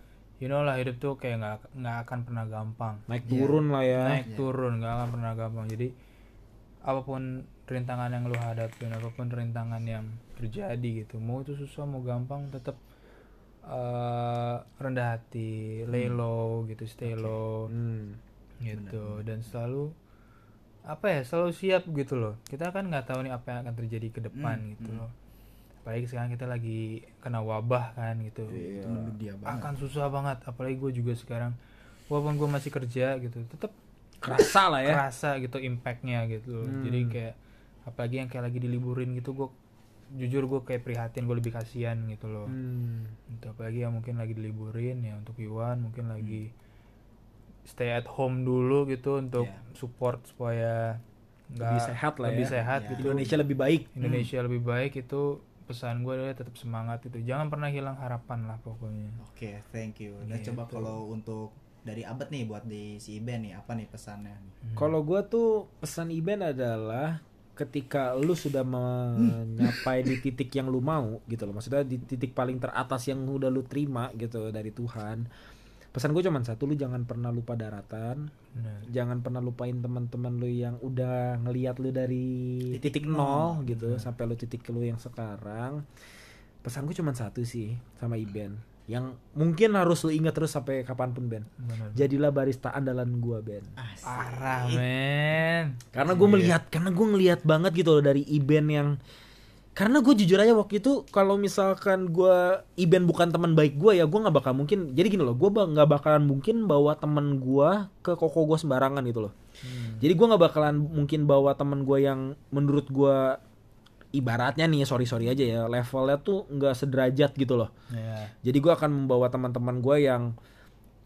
You know lah hidup tuh kayak nggak nggak akan pernah gampang. naik turun lah ya Iya. Naik turun nggak akan pernah gampang. Jadi apapun rintangan yang lu hadapin, apapun rintangan yang terjadi gitu, mau itu susah mau gampang tetap eh, rendah hati, lay low gitu, stay low Hmm. gitu dan selalu apa ya selalu siap gitu loh kita kan nggak tahu nih apa yang akan terjadi ke depan gitu loh apalagi sekarang kita lagi kena wabah kan gitu Iya. itu menurut dia Iya, banget akan susah banget apalagi gue juga sekarang walaupun gue masih kerja gitu tetap kerasa lah ya kerasa gitu impactnya gitu loh. jadi kayak apalagi yang kayak lagi diliburin gitu gue jujur gue kayak prihatin gue lebih kasihan gitu loh Hmm. untuk apalagi ya mungkin lagi diliburin ya untuk Iwan mungkin lagi stay at home dulu gitu untuk Iya. support supaya lebih nggak- sehat lah lebih ya sehat Iya. gitu Indonesia lebih baik Indonesia lebih baik itu pesan gue adalah tetap semangat itu jangan pernah hilang harapan lah pokoknya oke thank you dan Gitu. coba kalau untuk dari abad nih buat di si Iben nih apa nih pesannya Hmm, Kalau gua tuh pesan Iben adalah ketika lu sudah menyapai di titik yang lu mau gitu loh. Maksudnya di titik paling teratas yang udah lu terima gitu dari Tuhan. Pesan gue cuman satu, lu jangan pernah lupa daratan. Benar. Jangan pernah lupain teman-teman lu yang udah ngeliat lu dari titik, nol, gitu sampai lu titik lu yang sekarang. Pesan gue cuman satu sih sama Iben yang mungkin harus lu ingat terus sampai kapanpun Ben. Benar. Jadilah barista andalan gua Ben. parah men Karena gue melihat, karena gue ngelihat banget gitu loh dari Iben yang karena gue jujur aja waktu itu kalau misalkan gue Iben bukan teman baik gue ya gue nggak bakal mungkin jadi gini loh gue ba- nggak bakalan mungkin bawa teman gue ke koko gue sembarangan gitu loh jadi gue nggak bakalan mungkin bawa teman gue yang menurut gue ibaratnya nih sorry sorry aja ya levelnya tuh nggak sederajat gitu loh ya jadi gue akan membawa teman-teman gue yang